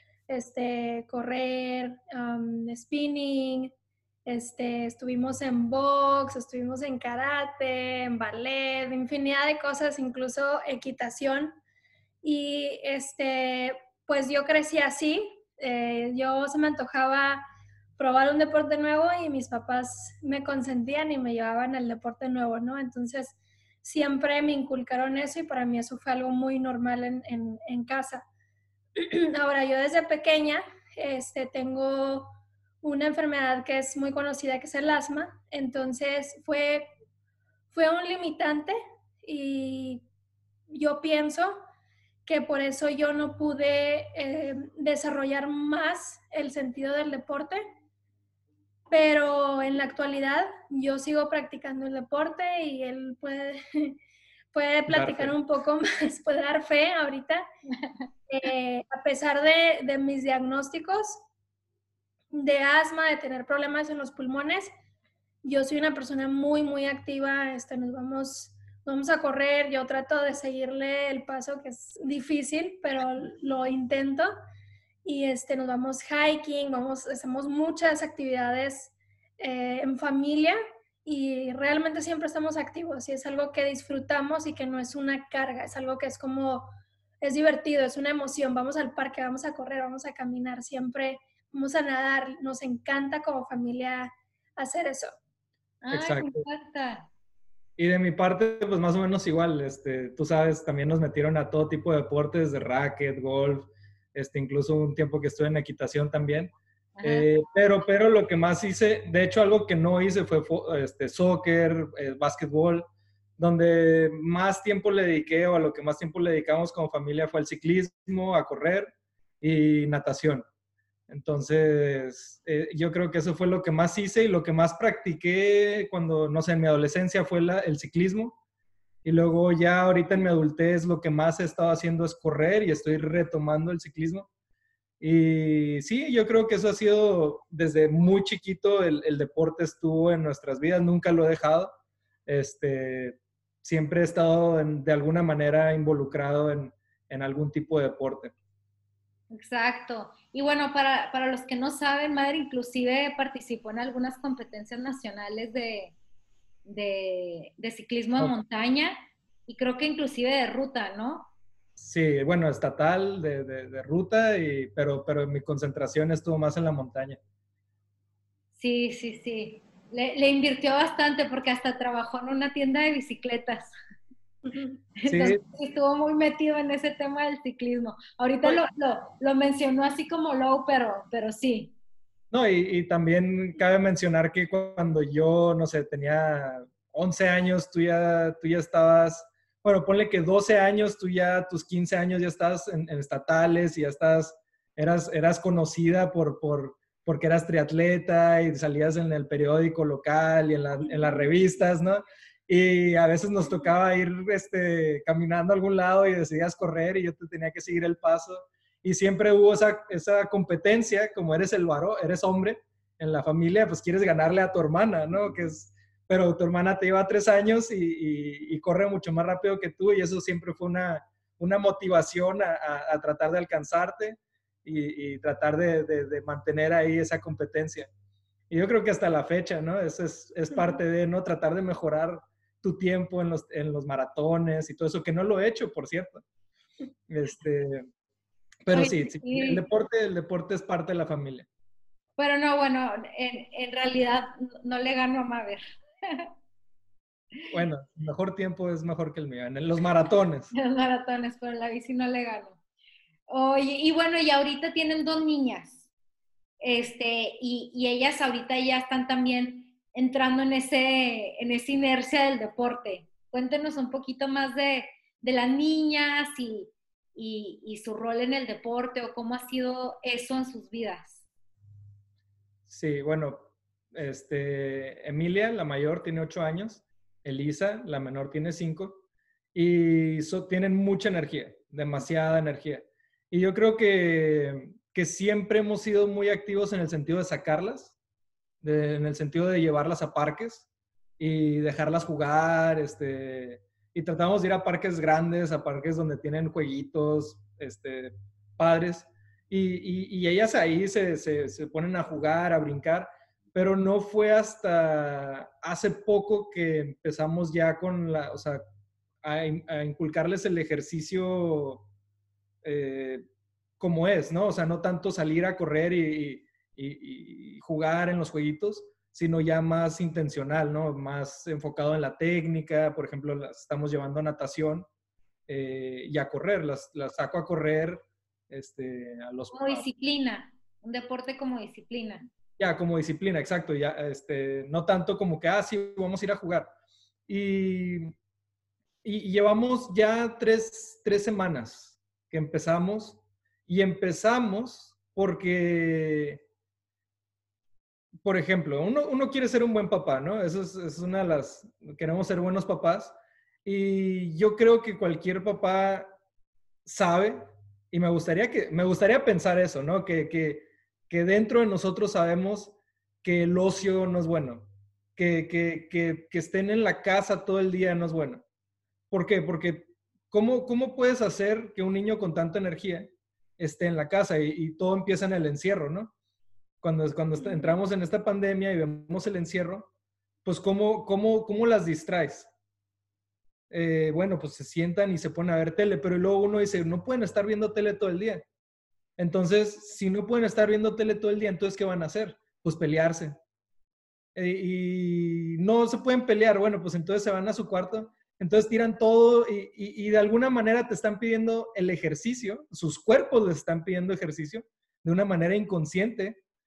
este, correr, spinning, este, estuvimos en box, estuvimos en karate, en ballet, infinidad de cosas, incluso equitación. Y este, pues yo crecí así, eh, yo se me antojaba probar un deporte nuevo y mis papás me consentían y me llevaban al deporte nuevo, ¿no? Entonces, siempre me inculcaron eso y para mí eso fue algo muy normal en, en, casa. Ahora, yo desde pequeña este, tengo una enfermedad que es muy conocida, que es el asma, entonces fue, fue un limitante y yo pienso que por eso yo no pude eh, desarrollar más el sentido del deporte pero en la actualidad yo sigo practicando el deporte y él puede, puede platicar un poco más, puede dar fe ahorita. Eh, a pesar de, de, mis diagnósticos de asma, de tener problemas en los pulmones, yo soy una persona muy, muy activa. Este, nos vamos, vamos a correr, yo trato de seguirle el paso, que es difícil, pero lo intento y este, nos vamos hiking, vamos, hacemos muchas actividades eh, en familia y realmente siempre estamos activos y es algo que disfrutamos y que no es una carga, es algo que es como, es divertido, es una emoción, vamos al parque, vamos a correr, vamos a caminar, siempre vamos a nadar, nos encanta como familia hacer eso. Exacto. Y de mi parte, pues más o menos igual, este, tú sabes, también nos metieron a todo tipo de deportes, de racket, golf, este, incluso un tiempo que estuve en equitación también. Eh, pero, pero lo que más hice, de hecho algo que no hice fue este, soccer, eh, básquetbol, donde más tiempo le dediqué o a lo que más tiempo le dedicamos como familia fue al ciclismo, a correr y natación. Entonces, eh, yo creo que eso fue lo que más hice y lo que más practiqué cuando, no sé, en mi adolescencia fue el ciclismo. Y luego ya ahorita en mi adultez lo que más he estado haciendo es correr y estoy retomando el ciclismo. Y sí, yo creo que eso ha sido desde muy chiquito, el, deporte estuvo en nuestras vidas, nunca lo he dejado. Este, siempre he estado de alguna manera involucrado en, en algún tipo de deporte. Exacto. Y bueno, para, para, los que no saben, Madre inclusive participó en algunas competencias nacionales de, de, de ciclismo de montaña y creo que inclusive de ruta, ¿no? Sí, bueno, estatal, de, de, ruta, y, pero, pero mi concentración estuvo más en la montaña. Sí, sí, sí. Le, le invirtió bastante porque hasta trabajó en una tienda de bicicletas. Entonces, estuvo muy metido en ese tema del ciclismo. Ahorita lo, lo, lo, mencionó así como low, pero, pero sí. No, y, y, también cabe mencionar que cuando yo, no sé, tenía 11 años, tú ya, tú ya estabas, bueno, ponle que 12 años, tú ya, tus 15 años ya estás en, estatales y ya estás, eras, eras conocida por, por, porque eras triatleta y salías en el periódico local y en las revistas, ¿no? y a veces nos tocaba ir este, caminando a algún lado y decidías correr y yo te tenía que seguir el paso. Y siempre hubo esa, esa competencia, como eres el varón, eres hombre en la familia, pues quieres ganarle a tu hermana, ¿no? Que es, pero tu hermana te lleva tres años y, y, corre mucho más rápido que tú y eso siempre fue una, una motivación a, a, tratar de alcanzarte y, y tratar de, de, de, mantener ahí esa competencia. Y yo creo que hasta la fecha, ¿no? Eso es, es parte de, ¿no? Tratar de mejorar tu tiempo en los, en los maratones y todo eso, que no lo he hecho, por cierto. Este, pero sí, sí, el, deporte, el deporte es parte de la familia. Pero no, bueno, en, en realidad no le gano a Maver. Bueno, el mejor tiempo es mejor que el mío, en los maratones. En los maratones, pero en la bici no le gano. Oye, y bueno, y ahorita tienen dos niñas. Este, y, y ellas ahorita ya están también entrando en, ese, en esa inercia del deporte. Cuéntenos un poquito más de, de las niñas y, y, su rol en el deporte o cómo ha sido eso en sus vidas. Sí, bueno, este, Emilia, la mayor, tiene ocho años, Elisa, la menor, tiene cinco, y tienen mucha energía, demasiada energía. Y yo creo que, que siempre hemos sido muy activos en el sentido de sacarlas, en el sentido de llevarlas a parques y dejarlas jugar, este, y tratamos de ir a parques grandes, a parques donde tienen jueguitos, este, padres, y, y, ellas ahí se, se, se, ponen a jugar, a brincar, pero no fue hasta hace poco que empezamos ya con la, o sea, a, a inculcarles el ejercicio eh, como es, ¿no? O sea, no tanto salir a correr y, y, jugar en los jueguitos, sino ya más intencional, ¿no? Más enfocado en la técnica, por ejemplo, las estamos llevando a natación eh, y a correr, las, las, saco a correr este, a los... Como disciplina, un deporte como disciplina. Ya, como disciplina, exacto, ya, este, no tanto como que, ah, sí, vamos a ir a jugar. Y, y llevamos ya tres, tres semanas que empezamos y empezamos porque por ejemplo, uno, uno, quiere ser un buen papá, ¿no? Eso es, una de las, queremos ser buenos papás. Y yo creo que cualquier papá sabe, y me gustaría, que, me gustaría pensar eso, ¿no? Que, que, que dentro de nosotros sabemos que el ocio no es bueno, que, que, que, que estén en la casa todo el día no es bueno. ¿Por qué? Porque ¿cómo, cómo puedes hacer que un niño con tanta energía esté en la casa y, y todo empieza en el encierro, ¿no? Cuando, cuando entramos en esta pandemia y vemos el encierro, pues ¿cómo, cómo, cómo las distraes? Eh, bueno, pues se sientan y se ponen a ver tele, pero luego uno dice, no pueden estar viendo tele todo el día. Entonces, si no pueden estar viendo tele todo el día, entonces, ¿qué van a hacer? Pues pelearse. Eh, y no se pueden pelear, bueno, pues entonces se van a su cuarto, entonces tiran todo y, y, y de alguna manera te están pidiendo el ejercicio, sus cuerpos les están pidiendo ejercicio de una manera inconsciente